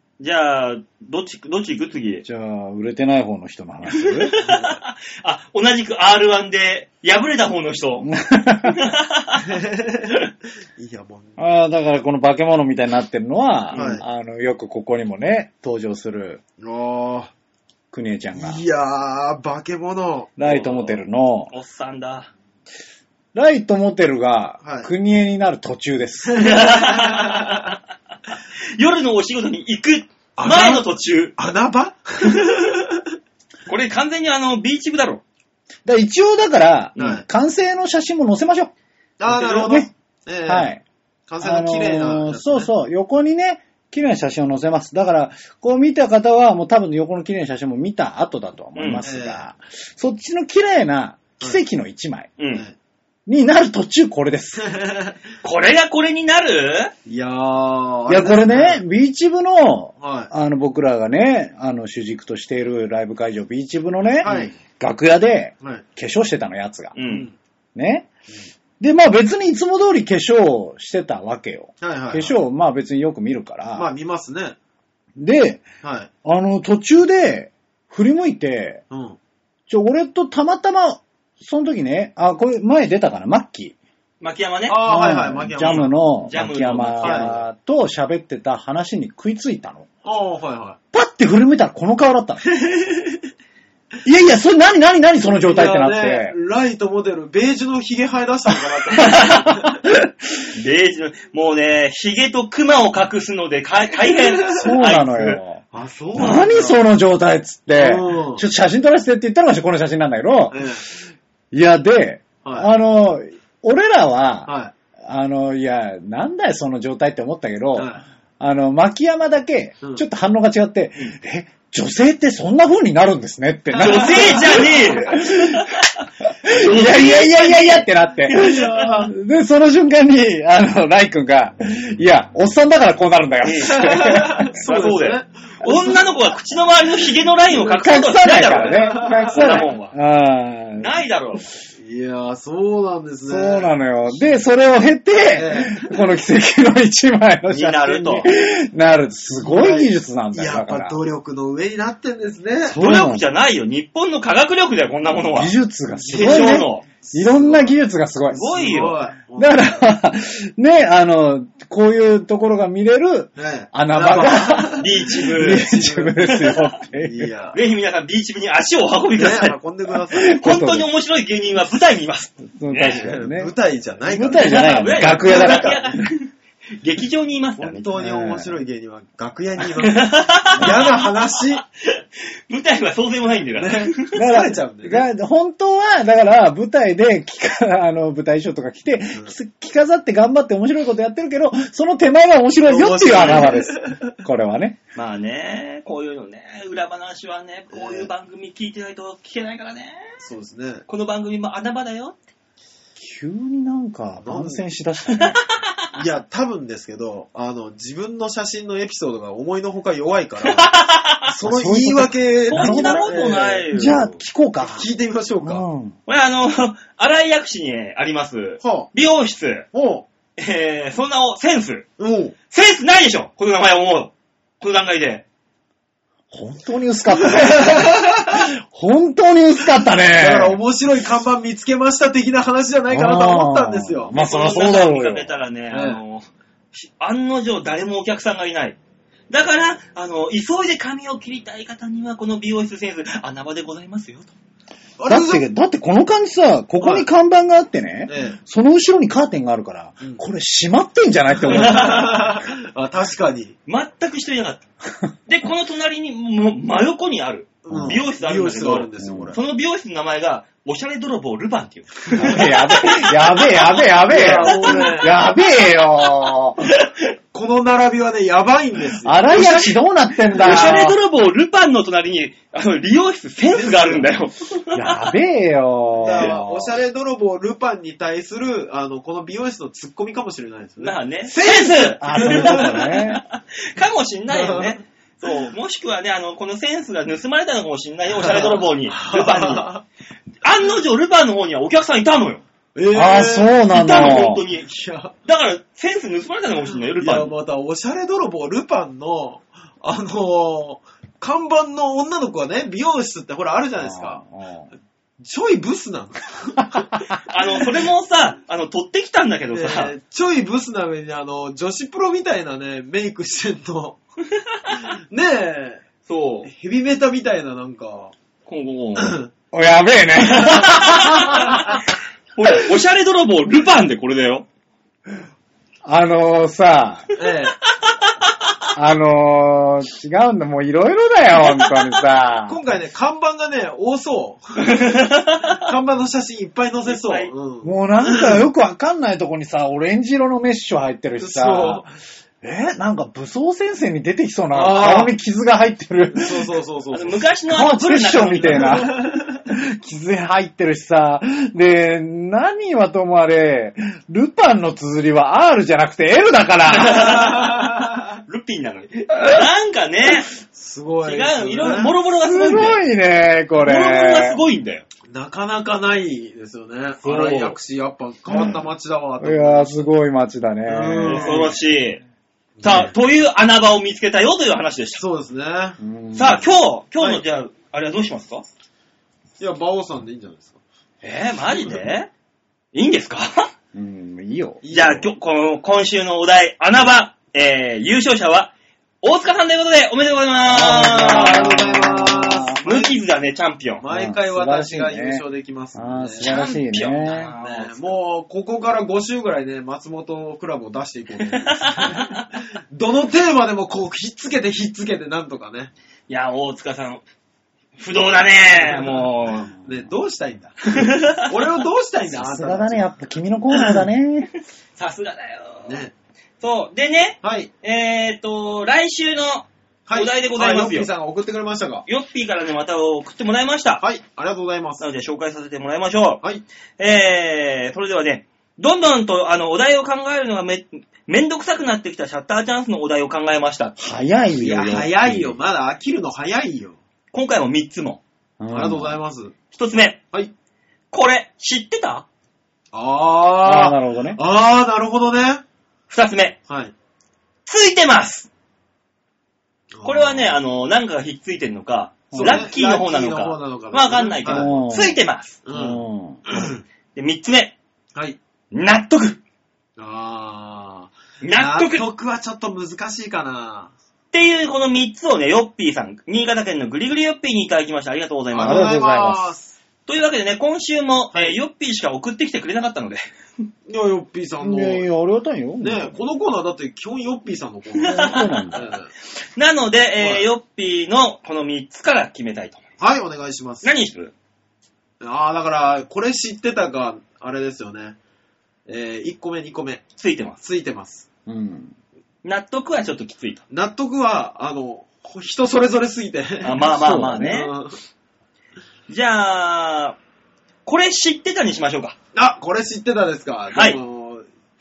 じゃあ、どっち、どっち行く次。じゃあ、売れてない方の人の話するあ、同じく R1 で敗れた方の人。えいや、もう、ああ、だからこの化け物みたいになってるのは、はいあの、よくここにもね、登場するあくにえちゃんがー、いやー、化け物。ライトモテルの、おっさんだ。ライトモテルはがい、くにえになる途 中です。夜のお仕事に行くあ前の途中。穴場これ完全にあの、ビーチ部だろ。だから一応だから、はい完成の写真も載せましょあー、なるほど。ねえう。えはい。完成の綺麗な、あのーそうそう、横にね、綺麗な写真を載せます。だから、こう見た方は、もう多分横の綺麗な写真も見た後だとは思いますが、そっちの綺麗な奇跡の一枚う。うんん。になる途中これです。これがこれになるいやー、いや、これあね、ビーチ部の、はあの、僕らがね、あの、主軸としているライブ会場、ビーチ部のね、はい楽屋でい。はい。化粧してたの、やつがう。。。うんね。で、まあ別にいつも通り化粧をしてたわけよ。はいはいは化い。粧をまあ別によく見るから。まあ見ますね。で、はい。あの、途中で振り向いて、うん。ちょ、俺とたまたま、その時ね、あ、これ前出たかな、マッキー。牧山ね。あー、はいはい、うん牧山ジャム。のジャムの牧山と喋ってた話に食いついたの。あー、はいはい。パッて振り向いたらこの顔 だったの。いやいや、それ何何何その状態ってなっいやて。ね、ライトモデル、ベージュのヒゲ生え出したの かなって。ベージュの、もうね、ヒゲとクマを隠すので、か大変。そうなのよ。あ、そうなんだ何その状態っつって、ちうょんっと写真撮らせてって言ったのがこの写真なんだけどえ、えいや、で、はいあの、俺らは、はあの、いや、なんだよ、その状態って思ったけど、い。はいあの、牧山だけ、ちうょんっと反応が違って、え、女性ってそんな風になるんですねってな女性じゃね えよ いやいやいやいやいやってなって。で、その瞬間に、あの、ライ君が、いや、おっさんだからこうなるんだよ。ええそうですね。女の子が口の周りのヒゲのラインを隠すことは隠さしなないいだかろうね。らね。隠そさんなない。もんは。はないだろう。いやー、そうなんですね。そうなのよ。で、それを経て、この奇跡の一枚の写真にになるなる。すごい技術なんだよ。やだっかぱら。努力の上になってんですね。そう努なの力じゃないよ。日本の科学力だよ、こんなものは。技術がす手ごい上 ね。の。いろんな技術がすごいす。ごいよ。すごいだから、ね、あの、こういうところが見れるね穴場が、ビーチビ部。ーチ部ですよって いいう。や。ぜひ皆さんビーチ部に足をお運びくださいね。運んでくだ さい。本当に面白い芸人は舞台にいます。そう確かにね舞。台じゃないから、舞台じ ゃないよね楽屋だから。楽屋劇場にいますからね本。当に面白い芸人は楽屋に います。嫌な話。舞台は想像もないんだから。だから疲れちゃうんだよね。が本当は、だから、舞台で着か、あの、舞台衣装とか着て、着着飾って頑張って面白いことやってるけど、その手前が面白いよっていう穴場 です。これはね。 まあね、こういうのね、裏話はね、こういう番組聞いてないと聞けないからね。そうですね。この番組も穴場だよ。急になんか、番宣しだしたね。いや、多分ですけど、あの、自分の写真のエピソードが思いのほか弱いから、その言い訳そんなことないよ。じゃあ、聞こうか。聞いてみましょうか。はうんこれあの、 荒井薬師にあります。あ、美容室、おう、えー、その名をセンス。おう。センスないでしょこの名前を思う。この段階で。本当に薄かったね。本当に薄かったね。だから面白い看板見つけました的な話じゃないかなと思ったんですよあー。まあそりゃそうだろうよ見かけたらね、んあの、案の定誰もお客さんがいない。だから、あの、急いで髪を切りたい方には、この美容室センス、穴場でございますよ、と。あれだって、だってこの感じさ、ここに看板があってね、ええその後ろにカーテンがあるから、うんこれ閉まってんじゃないって思う。 あ確かに。 全く人いなかった。で、この隣に、もう、真横にあるうん、美容室あるんだ美け容室がど、あるんですよ、これ。その美容室の名前が、おしゃれ泥棒ルパンっていう。やべえ、やべえ、やべえ、やべえいやもうねよ。やべえよ。この並びはね、やばいんですよ。荒井薬師どうなってんだおしゃれ泥棒ルパンの隣に、あの、美容室センスがあるん だよ。やべえだからよ。おしゃれ泥棒ルパンに対する、あの、この美容室のツッコミかもしれないですね。まあね。センスあ、そういうことね。 かもしんないよね。そう。もしくはね、あの、このセンスが盗まれたのかもしんないよ、おしゃれ泥棒に、ル パンに。案の定、ルパンの方にはお客さんいたのよ。 えーあ、そういないたの、本の当。に。や、だから、センス盗まれたのかもしんないよ、ルいパやンに。また、おしゃれ泥棒ルパンの、あのー看板の女の子はね、美容室ってほらあるじゃないですか。うんちょいブスなの。あの、それもさ、あの、取ってきたんだけどさ、えーちょいブスな上に、あの、女子プロみたいなね、メイクしてん の。ねそえ、う。ヘビメタみたいななんか。こうこうこうおやべえね。ほら、おしゃれ泥棒、ルパンでこれだよ。あのさ、ええあのー、違うんだ、もういろいろだよ、本当にさ。今回ね、看板がね、多そう。 看板の写真いっぱい載せそう。いっぱうんもうなんかよくわかんないとこにさ、オレンジ色のメッシュ入ってるしさ、え、なんか武装先生に出てきそうな、あー顔に傷が入ってる。そうそうそうそうあそのう。昔の顔あのクッションみたい。 ブル中のな。傷入ってるしさ。で、何はともあれ、ルパンの綴りは R じゃなくて L だから。ルピンなのに。なんかね、 すごい。違う、いろいろ、ボロボロがすすごいんだよ。ごボロいね、こボロがれす。ごいんだよ。なかなかないですよね。そう荒井薬師、やっぱ変わった街だわ、いやー、すごい街だね。うん恐ろしい。さあ、という穴場を見つけたよという話でした。そうですね。うんさあ、今日、今日はのいじゃあ、あれはどうしますかいや、馬王さんでいいんじゃないですか。えー、マジでいいんですかうん、いいよ。じゃあ、今日、この今週のお題、穴場、えー、優勝者は、大塚さんということで、おめでとうございまありがとうございますす。無傷だね、チャンピオン。毎回私が優勝できますあんーで素チ晴ャらしいねンピオンだなねもう、ここから5週ぐらいね、松本クラブを出していこうと思います。 どのテーマでもこう、ひっつけてひっつけてなんとかね。いや、大塚さん、不動だね、もう。ね、どうしたいん だ俺をどうしたいんださすあがなだたね、やっぱ君のコーナーだね。さすがだよ。ね。そう。でね、はい。えーっと、来週のはい。お題でございますよあヨッピーさんが送ってくれましたかヨッピーからね、また送ってもらいました。はい。ありがとうございますな。ので紹介させてもらいましょはい。う。えー、それではね、どんどんと、あの、お題を考えるのがめ、めんどくさくなってきたシャッターチャンスのお題を考えました。早いよ。いや、早いよ。。まだ飽きるの早いよ。今回も3つも。あありがとうございまます。 1つ目。はい。これ、知ってたす。ああ、なあー。るほどね。あー、なるほどね。 ?2 つ目。はい。ついてますこれはね、あの、なんかがひっついてるのか、そうラッキーの方なのラッキーの方なかの、かわかんないけど、うんついてます。う。うんん。で、3つ目。はい。納得あー。納得納得はちょっと難しいかな。っていうこの3つをね、ヨッピーさん、新潟県のぐりぐりヨッピーにいただきました。ありがとうございあまりす。がとうございますす。というわけでね、今週も、えーヨッピーしか送ってきてくれなかったので、 いや、ヨッピーさんの。いやいねや、ありがたいよ。このコーナーだって基本ヨッピーさんのコー そうナー。なんだ。えなので、えーはいヨッピーのこの3つから決めたいと思いま。えはい、お願いしますす。何にするあー、だから、これ知ってたか、あれですよね。えー、1個目、2個目。ついてます。ついてます。うん。納得はちょっときついと。納得は、あの、人それぞれすぎて。あ まあまあまあね。うんじゃあ、これ知ってたにしましょうか。あ、これ知ってたですか。はいでも